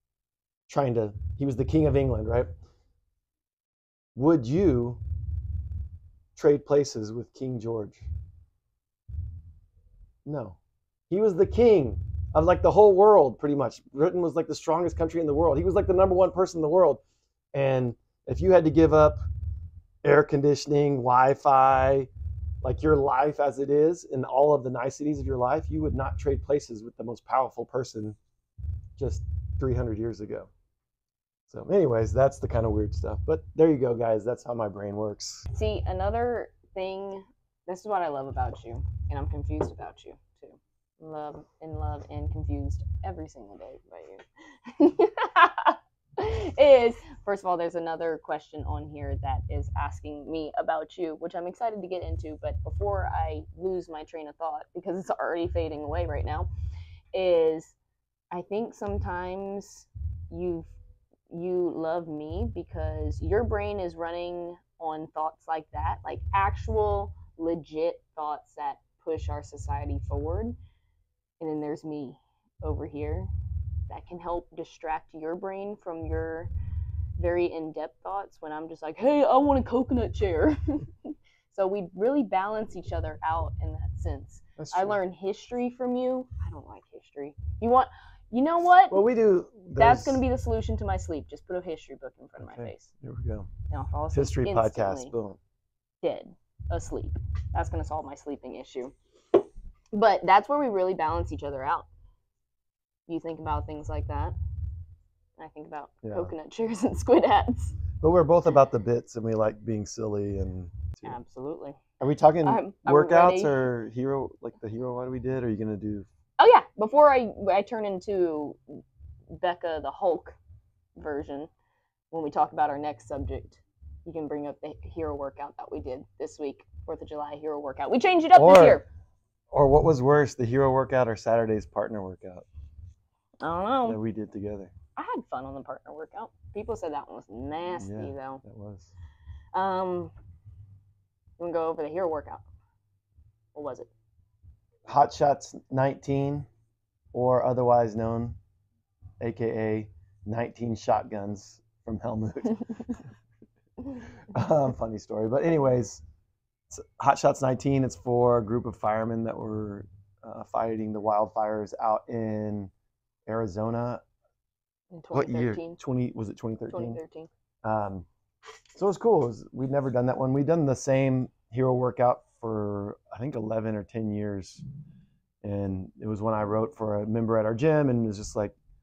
trying to, he was the King of England, right? Would you trade places with King George? No. He was the king of like the whole world, pretty much. Britain was like the strongest country in the world. He was like the number one person in the world. And if you had to give up air conditioning, Wi Fi, like your life as it is, and all of the niceties of your life, you would not trade places with the most powerful person just 300 years ago. So, anyways, that's the kind of weird stuff. But there you go, guys. That's how my brain works. See, another thing, this is what I love about you, and I'm confused about you. Love in love and confused every single day by you. is first of all, there's another question on here that is asking me about you, which I'm excited to get into. But before I lose my train of thought, because it's already fading away right now, is I think sometimes you you love me because your brain is running on thoughts like that, like actual legit thoughts that push our society forward. And then there's me over here that can help distract your brain from your very in-depth thoughts when I'm just like, "Hey, I want a coconut chair." so we really balance each other out in that sense. I learned history from you. I don't like history. You want you know what? Well, we do. That's going to be the solution to my sleep. Just put a history book in front okay. of my face. Here we go. And I'll fall asleep History podcast. Boom. Dead. Asleep. That's going to solve my sleeping issue. But that's where we really balance each other out. You think about things like that. I think about yeah. coconut chairs and squid hats. But we're both about the bits, and we like being silly and. Too. Absolutely. Are we talking I'm, workouts I'm or hero like the hero one we did? Or are you gonna do Oh yeah, before I I turn into Becca the Hulk version, when we talk about our next subject, you can bring up the hero workout that we did this week, Fourth of July hero workout. We changed it up or, this year. Or what was worse, the hero workout or Saturday's partner workout? I don't know. That we did together. I had fun on the partner workout. People said that one was nasty yeah, though. That was. Um, we go over the hero workout. What was it? Hot Shots 19, or otherwise known, aka 19 Shotguns from Helmut. um, funny story. But, anyways, Hot Shots 19, it's for a group of firemen that were uh, fighting the wildfires out in Arizona. In what year? 20, was it 2013? 2013. Um, so it was cool. It was, we'd never done that one. We'd done the same hero workout for I think 11 or 10 years. And it was when I wrote for a member at our gym and it was just like,